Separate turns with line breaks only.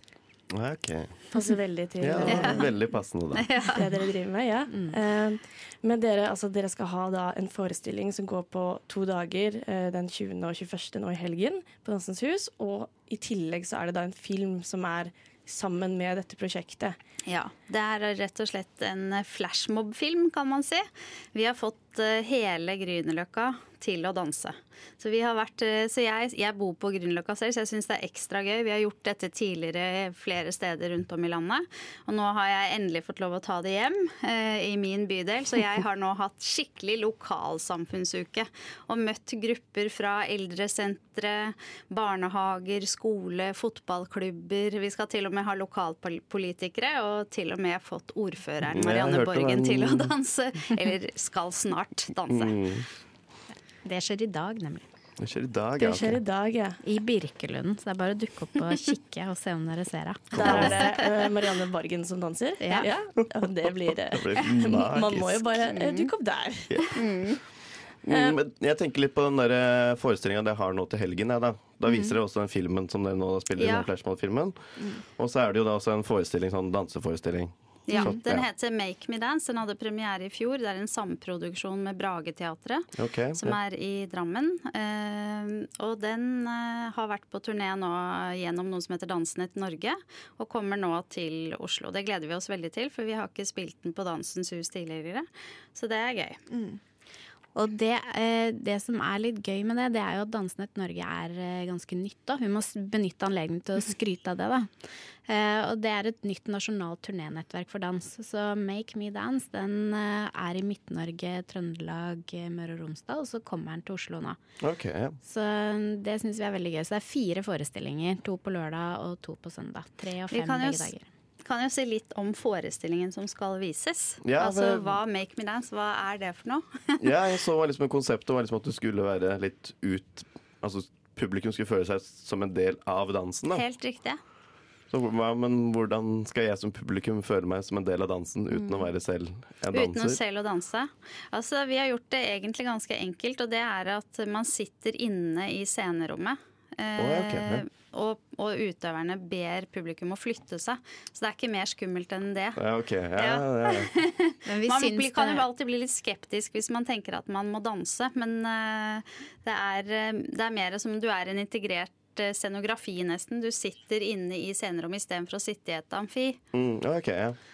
Ok.
Passer veldig til
Ja,
eh,
veldig passende, da.
det dere driver med. ja. Eh, Men dere, altså, dere skal ha da en forestilling som går på to dager, eh, den 20. og 21. nå i helgen, på Dansens Hus. Og i tillegg så er det da en film som er sammen med dette prosjektet.
Ja. Det er rett og slett en flashmob-film, kan man si. Vi har fått eh, hele Grünerløkka til å danse. Så, vi har vært, eh, så jeg, jeg bor på Grünerløkka selv, så jeg syns det er ekstra gøy. Vi har gjort dette tidligere flere steder rundt om i landet. Og nå har jeg endelig fått lov å ta det hjem eh, i min bydel. Så jeg har nå hatt skikkelig lokalsamfunnsuke. Og møtt grupper fra eldresentre, barnehager, skole, fotballklubber. Vi skal til og med ha lokalpolitikere, og til og med fått ordføreren Marianne Borgen
den...
til å danse. Eller skal snart danse.
Det skjer i dag, nemlig.
Det skjer i dag,
Det
ja.
skjer i dag, ja.
I Birkelunden. Så det er bare å dukke opp og kikke og se om dere ser henne.
Der er det eh, Marianne Borgen som danser.
Ja.
Ja, det blir eh,
Det blir
Man må jo bare eh, dukke opp der.
Mm, men jeg tenker litt på den forestillinga det har nå til helgen. Ja, da. da viser dere også den filmen som dere nå spiller i,
Ja.
den flashmob-filmen. Og så er det jo da også en forestilling, sånn danseforestilling.
Ja, Den heter Make Me Dance. Den hadde premiere i fjor. Det er en samproduksjon med Brageteatret,
okay.
som
ja.
er i Drammen. Eh, og den eh, har vært på turné nå gjennom noe som heter Dansenett Norge, og kommer nå til Oslo. Det gleder vi oss veldig til, for vi har ikke spilt den på Dansens Hus tidligere. Så det er gøy.
Og det, eh, det som er litt gøy med det, det er jo at Dansenett Norge er eh, ganske nytt. da. Vi må benytte anledningen til å skryte av det. da. Eh, og det er et nytt nasjonalt turnénettverk for dans. Så Make Me Dance den er i Midt-Norge, Trøndelag, Møre og Romsdal, og så kommer den til Oslo nå.
Ok, ja.
Så mm, det syns vi er veldig gøy. Så det er fire forestillinger. To på lørdag og to på søndag. Tre og fem begge dager.
Kan jo si litt om forestillingen som skal vises.
Ja,
altså hva Make Me Dance, hva er det for noe?
ja, jeg så liksom konseptet var liksom at du skulle være litt ut Altså publikum skulle føle seg som en del av dansen. da.
Helt riktig.
Så, men hvordan skal jeg som publikum føle meg som en del av dansen uten å være selv en
Uten å
danser?
selv å danse. Altså, vi har gjort det egentlig ganske enkelt, og det er at man sitter inne i scenerommet. Eh,
Å, ja,
og, og utøverne ber publikum å flytte seg. Så det er ikke mer skummelt enn det.
Ja, ok. Ja,
Ja.
det
Men vi
Man blir, kan jo alltid bli litt skeptisk hvis man tenker at man må danse, men eh, det, er, eh, det er mer som du er en integrert eh, scenografi, nesten. Du sitter inne i scenerommet istedenfor å sitte i et amfi.
Mm, okay, ok, ja.